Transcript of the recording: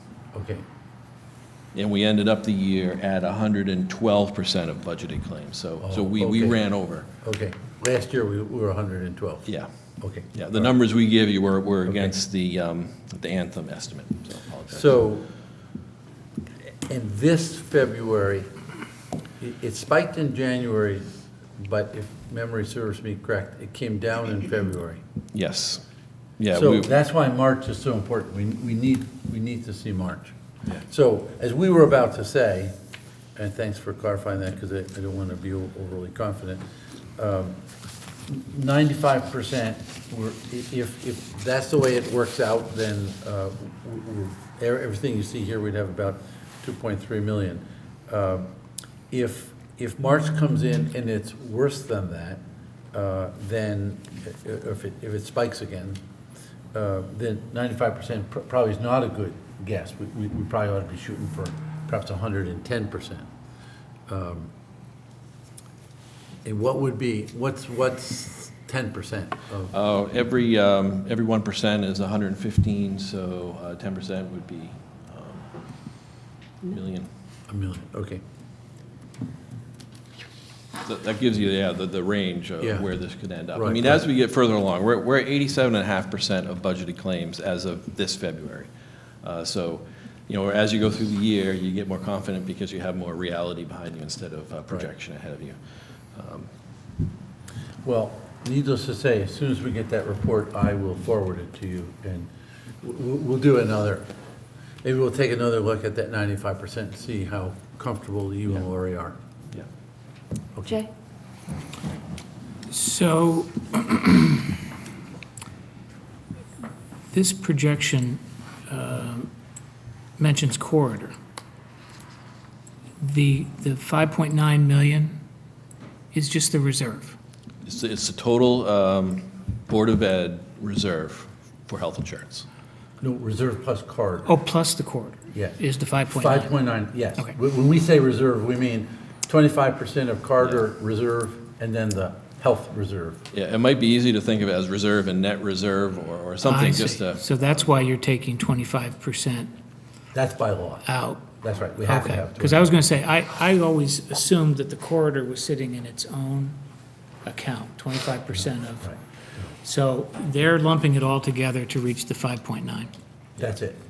Okay, And we ended up the year at 112% of budgeted claims, so, so we, we Oh, okay. ran over. okay. Last year, we we were 112. Yeah, Okay. yeah, the numbers we give you were, were against the, um, the Anthem estimate, so I apologize. So, in this February, it- it spiked in January, but if memory serves me correct, it came down in February. Yes, yeah, So we, that's why March is so important. We, we need, we need to see March. Yeah. So as we were about to say, and thanks for clarifying that because I I don't want to be o- overly confident. um, Ninety-five percent, were i- if, if that's the way it works out, then uh, w- w- e- everything you see here, we'd have about two point three million. Uh, If, if March comes in and it's worse than that, uh, then i- i- if it, if it spikes again, uh, then ninety-five percent probably is not a good guess. We, we we probably ought to be shooting for perhaps hundred and ten percent. Um, And what would be, what's, what's ten percent of? uh, every, um, every 1% is 115, so uh, 10% would be, um, million. A million, okay. So That gives you, yeah, the, the range of Yeah. where this could end up. I Right, mean, right. as we get further along, we're, we're at eighty-seven and a half percent of budgeted claims as of this February. Uh, so, you know, as you go through the year, you get more confident because you have more reality behind you instead of uh, projection ahead of you. Well, needless to say, as soon as we get that report, I will forward it to you, and w- w- we'll do another, maybe we'll take another look at that ninety-five percent and see how comfortable you and Lori are. Yeah. Jay? So this projection um, mentions corridor. The, the 5.9 million is just the reserve. It's, the- it's the total, um, Board of Ed reserve for health insurance. No, reserve plus card. Oh, plus the corridor Yeah. is the Five 5.9. point nine, yes. Okay. When when we say reserve, we mean twenty-five percent of Carter reserve and then the health reserve. Yeah, it might be easy to think of it as reserve and net reserve or, or something I just see. to, So that's why you're taking 25% That's by law. out. That's right, we have to have. Because I was going to say, I, I always assumed that the corridor was sitting in its own account, 25% of. Right. So they're lumping it all together to reach the 5.9. That's it.